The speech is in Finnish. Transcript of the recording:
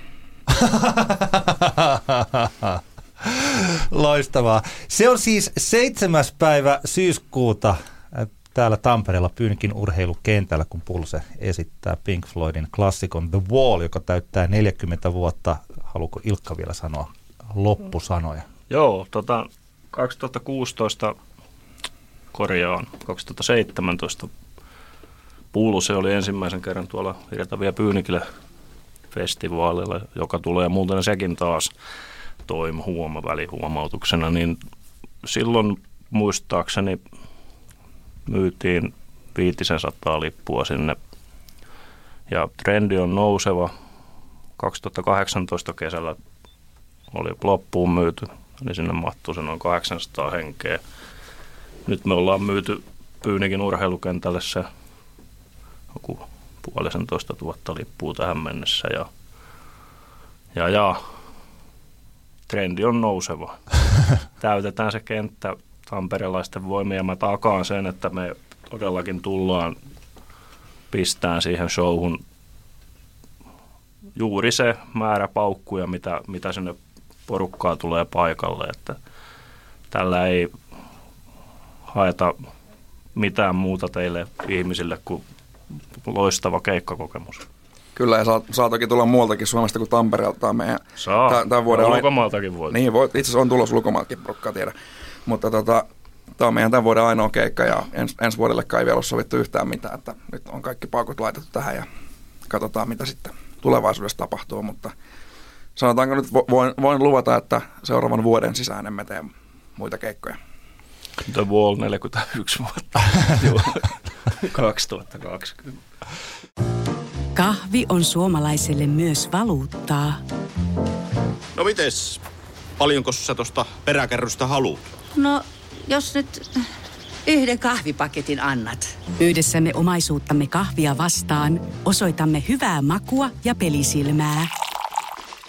Loistavaa. Se on siis 7. päivä syyskuuta täällä Tampereella Pyynkin urheilukentällä, kun Pulse esittää Pink Floydin klassikon The Wall, joka täyttää 40 vuotta. Haluatko Ilkka vielä sanoa loppusanoja? Joo, tota, 2016 korjaan, 2017 Pulse oli ensimmäisen kerran tuolla Virtavia Pyynikillä festivaalilla, joka tulee muuten sekin taas toimi huoma välihuomautuksena, niin silloin muistaakseni myytiin 500 lippua sinne ja trendi on nouseva. 2018 kesällä oli loppuun myyty niin sinne mahtuu se noin 800 henkeä. Nyt me ollaan myyty Pyynikin urheilukentälle se joku puolisentoista tuhatta lippua tähän mennessä ja, ja, ja trendi on nouseva. Täytetään se kenttä tamperelaisten voimia ja mä takaan sen, että me todellakin tullaan pistään siihen showhun juuri se määrä paukkuja, mitä, mitä sinne porukkaa tulee paikalle, että tällä ei haeta mitään muuta teille ihmisille kuin loistava keikkakokemus. Kyllä, ja saa, saa toki tulla muualtakin Suomesta kuin Tampereelta. Meidän, Saa, tämän, tämän vuoden ulkomaaltakin voi. Niin, voi, itse asiassa on tulos ulkomaaltakin, porukkaa tiedä. Mutta tota, tämä on meidän tämän vuoden ainoa keikka ja ens, ensi vuodelle ei vielä ole sovittu yhtään mitään. Että nyt on kaikki paukut laitettu tähän ja katsotaan mitä sitten tulevaisuudessa tapahtuu. Mutta sanotaanko nyt, voin, voin luvata, että seuraavan vuoden sisään emme tee muita keikkoja. The Wall 41 vuotta. 2020. Kahvi on suomalaiselle myös valuuttaa. No mites? Paljonko sä tosta peräkärrystä haluat? No, jos nyt yhden kahvipaketin annat. Yhdessämme omaisuuttamme kahvia vastaan osoitamme hyvää makua ja pelisilmää.